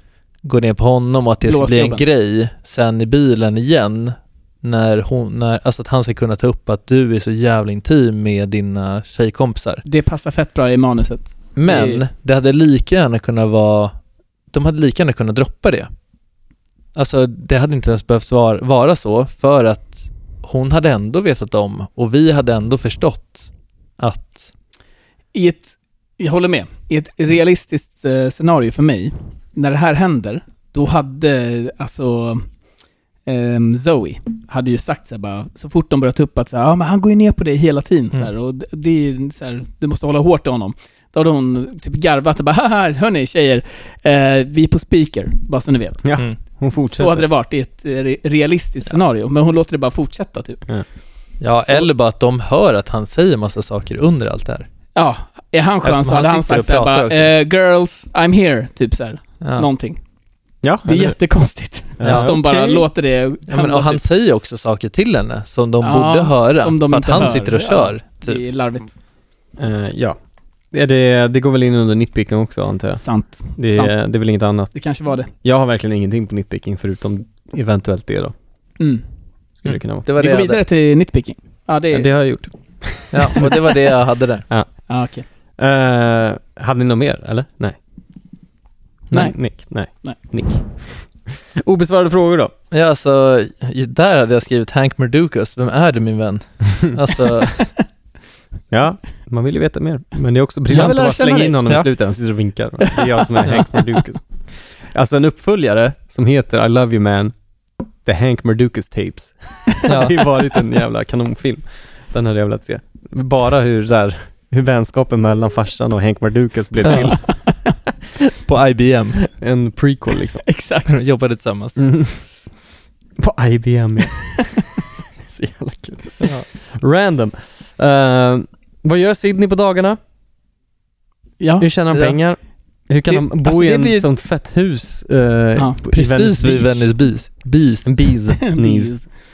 går ner på honom och att det ska bli en Blåsjobben. grej sen i bilen igen när hon, när, alltså att han ska kunna ta upp att du är så jävla intim med dina tjejkompisar. Det passar fett bra i manuset. Men Det- det hade lika gärna kunnat vara, de hade lika gärna kunnat droppa det. Alltså det hade inte ens behövt vara, vara så för att hon hade ändå vetat om och vi hade ändå förstått att I ett, jag håller med. I ett realistiskt eh, scenario för mig, när det här händer, då hade alltså ehm, Zoe hade ju sagt så här bara, så fort de börjat upp att så här, ah, men han går ju ner på dig hela tiden så här, och det- det är så här, du måste hålla hårt i honom. Då hade hon typ garvat och bara, haha, hörni tjejer, eh, vi är på speaker, bara så ni vet. Ja, Mm. hon fortsätter. Så hade det varit i ett eh, re- realistiskt scenario, men hon låter det bara fortsätta typ. Ja, eller bara att de hör att han säger massa saker under allt det här. Ja, är han skön Eftersom så hade han han sitter sagt och såhär pratar bara, också. eh, “Girls, I'm here”, typ såhär. Ja. Någonting. Ja, det är eller- jättekonstigt. Ja, att de bara okej. låter det Ja, men, och han säger också saker till henne som de Ja, borde höra som de för att inte han hör. sitter och Ja, kör. typ. Det är larvigt. Eh, ja. Det, det, det går väl in under nitpicking också antar jag? Sant. Det, Sant. det är väl inget annat? Det kanske var det. Jag har verkligen ingenting på nitpicking förutom eventuellt det då. Mm. Skulle det kunna vara. Vi går vidare till nitpicking. Ja, det Ja, är... det har jag gjort. Ja, och det var det jag hade där. Ja. Ja, okej. Eh, hade ni något mer, eller? Nej. Nej. Nick, nej. Nej. Nick. Obesvarade frågor då? Ja, alltså, i- där hade jag skrivit Hank Mardukas, vem är du min vän? Alltså, Ja, man vill ju veta mer. Men det är också briljant att vill lära bara känna slänga dig. in honom i Ja. slutet. Han sitter och vinkar. Det är jag som är Hank Mardukas. Alltså en uppföljare som heter I Love You Man, The Hank Mardukas Tapes. Det hade ju varit en jävla kanonfilm. Den hade jag velat se. Bara hur, så här, hur vänskapen mellan farsan och Hank Mardukas blev till. På IBM. En prequel liksom. Exakt. de jobbade tillsammans. Mm. På IBM ja. Så jävla kul. Random. Eh, vad gör Sydney på dagarna? Ja. Hur tjänar han Ja. pengar? Hur kan Det- han bo alltså, i det ett blir- sånt fett hus? eh, Ja. på- i Precis vid Venice Venice Beach. Beach. Beach. Mm. Bees. Bees.